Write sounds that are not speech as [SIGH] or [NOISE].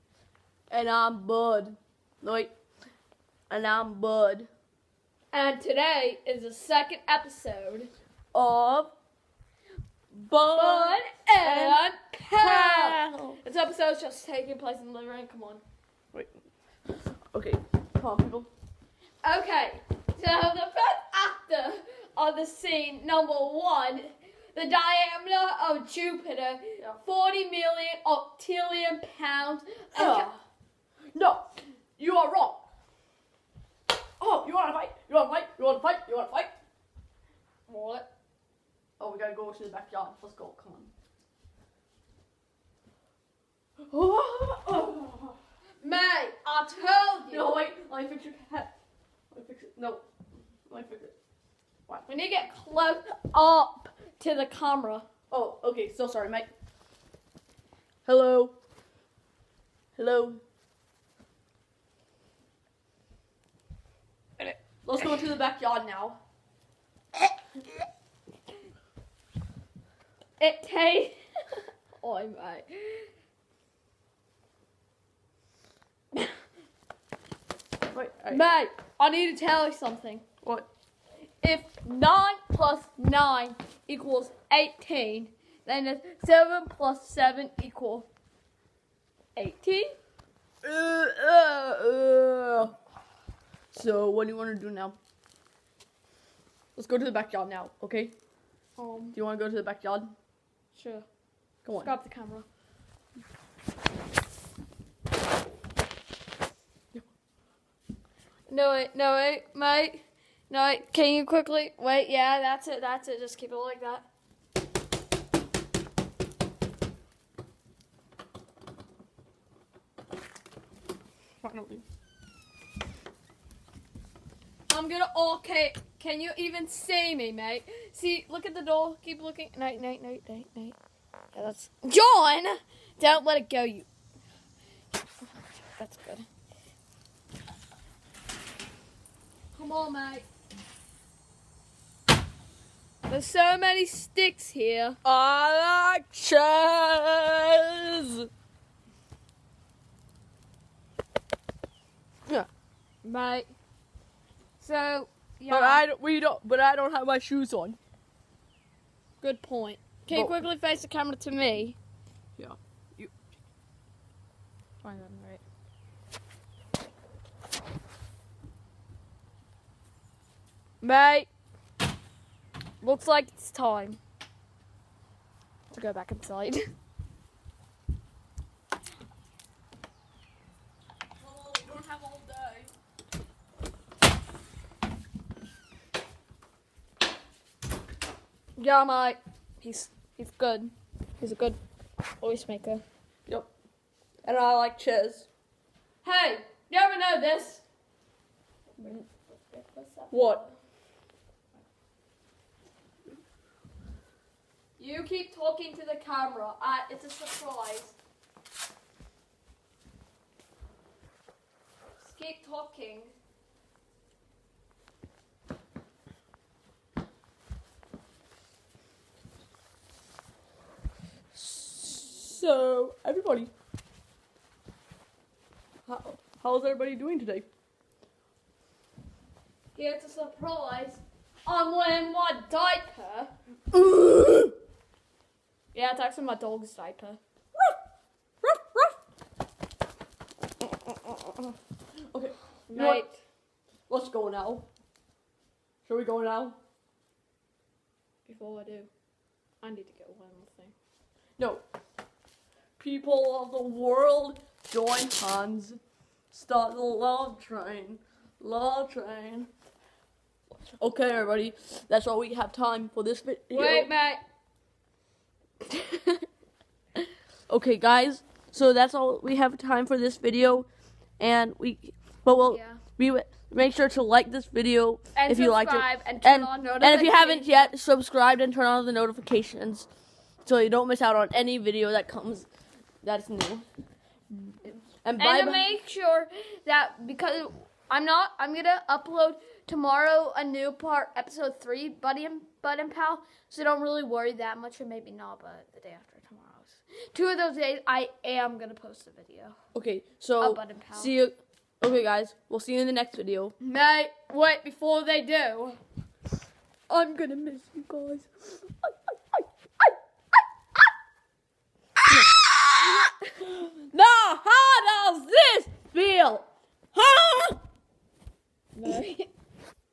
And I'm Bud. Wait. And I'm Bud. And today is the second episode Of Bud, Bud and Pal. Pal. This episode's just taking place in the living room. Come on. Wait. Okay, come on, people. Okay, so the first actor of the scene, number one, the diameter of Jupiter, 40 million octillion pounds. Oh. No, you are wrong. Oh, you want to fight? You want to fight? You want to fight? You want to fight? What? Oh, we gotta go to the backyard. Let's go. Come on. [GASPS] Oh, Mate, I told you. No, wait. Let me fix your hat. Let me fix it. No. Let me fix it. We need to get close up to the camera. Oh, okay. So sorry, Mike. Hello. Hello. Let's go into the backyard now. It takes. [LAUGHS] oh, mate. Wait. alright. Mate, I need to tell you something. What? If 9 plus 9 equals 18, then it's 7 plus 7 equals 18? Uh, uh, uh. So, what do you want to do now? Let's go to the backyard now, okay? Do Um, you want to go to the backyard? sure. Come on. Grab the camera. No, wait, no, wait, mate. No, wait, can you quickly? Wait, yeah, that's it, that's it. Just keep it like that. Finally. I'm gonna. Okay, can you even see me, mate? See, look at the door. Keep looking. Night, night, night, night, night. Yeah, that's John. Don't let it go, you. That's good. Come on, mate. There's so many sticks here. I like chairs. Mate. So, yeah. But I don't, we don't. But I don't have my shoes on. Good point. Can you But- quickly face the camera to me? Yeah. You- Fine then, right. Mate, looks like it's time to go back inside. [LAUGHS] we don't have all day. Yeah, mate. He's he's good. He's a good voice maker. Yep. And I like chairs. Hey, you ever know this? What? You keep talking to the camera. Uh, it's a surprise. Just keep talking. So, everybody. How, how's everybody doing today? Here a surprise. I'm wearing my diaper. [GASPS] Yeah, it's actually my dog's diaper. Okay. You know what? Mate, Let's go now. Shall we go now? before I do, I need to get one more thing. No. People of the world, join hands. Start the love train. Love train. Okay, everybody. That's all we have time for this video. Wait, Matt. [LAUGHS] okay, guys. So that's all we have time for this video, and we, but we'll Yeah. we make sure to like this video And if you liked it, and turn and on and if you haven't yet, subscribed and turn on the notifications, so you don't miss out on any video that comes that's new. And and to make sure that because I'm not, I'm gonna upload tomorrow a new part, episode three, Buddy and Bud and Pal. So don't really worry that much, or maybe not, but the day after tomorrow. Two of those days, I am gonna post a video. Okay, so A button pal. see you. Okay, guys, we'll see you in the next video. Mate, wait before they do. I'm gonna miss you guys. now, how does this feel? Huh?